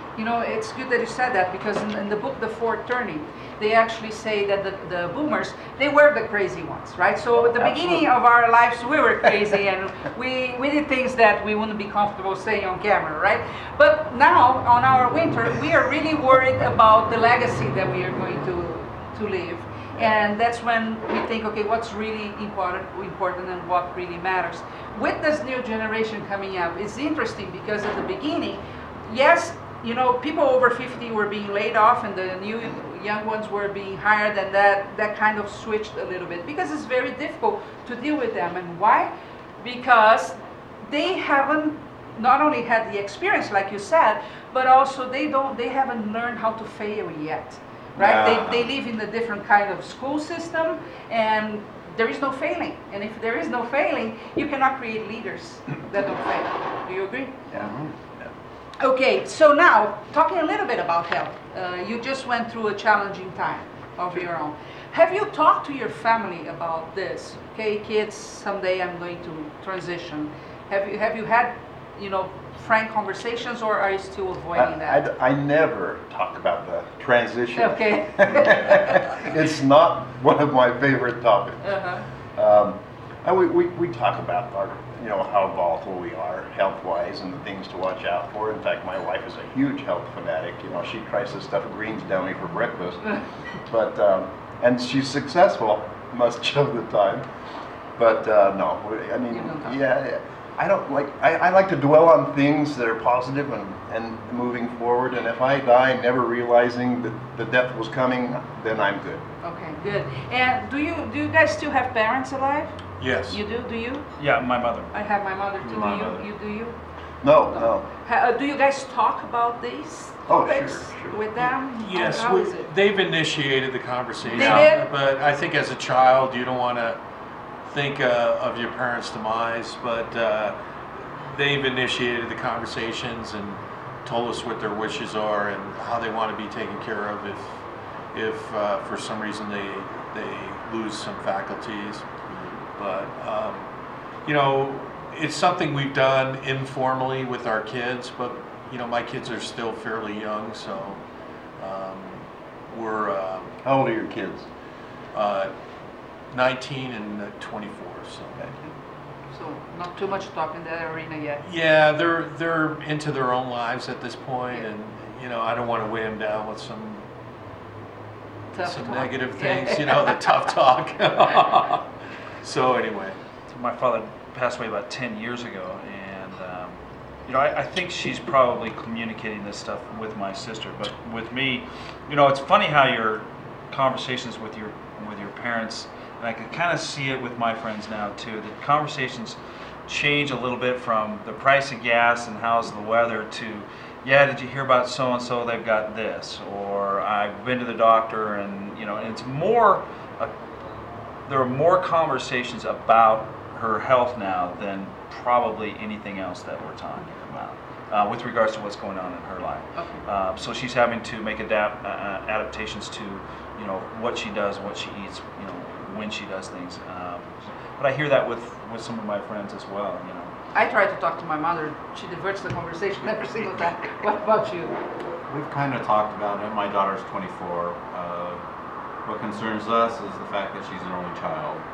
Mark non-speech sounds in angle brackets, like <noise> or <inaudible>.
You know, it's good that you said that because in, in the book The Fourth Turning, they actually say that the, the boomers, they were the crazy ones, right? So at the beginning of our lives, we were crazy and we, we did things that we wouldn't be comfortable saying on camera, right? But now, on our winter, we are really worried about the legacy that we are going to, to leave. And that's when we think, okay, what's really important, important and what really matters. With this new generation coming up, it's interesting because at the beginning, yes, you know, people over 50 were being laid off and the new young ones were being hired and that, that kind of switched a little bit because it's very difficult to deal with them. And why? Because they haven't not only had the experience like you said, but also they don't they haven't learned how to fail yet. Right? Yeah. They, they live in a different kind of school system and there is no failing. And if there is no failing, you cannot create leaders that don't fail. Do you agree? Yeah. Okay, so now talking a little bit about health. Uh, you just went through a challenging time of your own. Have you talked to your family about this? Okay, kids, someday I'm going to transition. Have you have you had, you know, frank conversations, or are you still avoiding I, that? I, I never talk about the transition. Okay. <laughs> it's not one of my favorite topics. Uh-huh. Um, and we, we, we talk about our, you know, how volatile we are health-wise and the things to watch out for. In fact, my wife is a huge health fanatic. You know, she tries to stuff greens down me for breakfast. <laughs> but, um, and she's successful much of the time. But uh, no, I mean, You don't talk. yeah, yeah. I don't like, I, I like to dwell on things that are positive and, and moving forward. And if I die never realizing that the death was coming, then I'm good. Okay, good. And do you do you guys still have parents alive? Yes. You do? Do you? Yeah, my mother. I have my mother too. My you mother. you do you? No, no. Ha, uh, do you guys talk about these Oh, sure, topics sure. with them? Yes, How we- is it? they've initiated the conversation. They did? But I think as a child, you don't want to think uh, of your parents' demise, but uh, they've initiated the conversations and told us what their wishes are and how they want to be taken care of if, if uh, for some reason they, they lose some faculties. But, um, you know, it's something we've done informally with our kids, but, you know, my kids are still fairly young, so um, we're uh, How old are your kids? uh, 19 and uh, 24, so. So not too much talk in that arena yet. Yeah, they're, they're into their own lives at this point, and, you know, I don't want to weigh them down with some, Tough some talk. negative Yeah. things, you know, the tough talk. <laughs> <laughs> So anyway, my father passed away about 10 years ago and um, you know I, I think she's probably communicating this stuff with my sister but with me you know it's funny how your conversations with your with your parents and i can kind of see it with my friends now too the conversations change a little bit from the price of gas and how's the weather to yeah did you hear about so and so they've got this or i've been to the doctor and you know and it's more a there are more conversations about her health now than probably anything else that we're talking about uh, with regards to what's going on in her life. Okay. Uh, so she's having to make adapt uh, uh, adaptations to, you know, what she does, what she eats, you know, when she does things. Um, but I hear that with with some of my friends as well. You know, I try to talk to my mother. She diverts the conversation <laughs> every single time. What about you? We've kind of talked about it. My daughter's 24. What concerns us is the fact that she's an only child.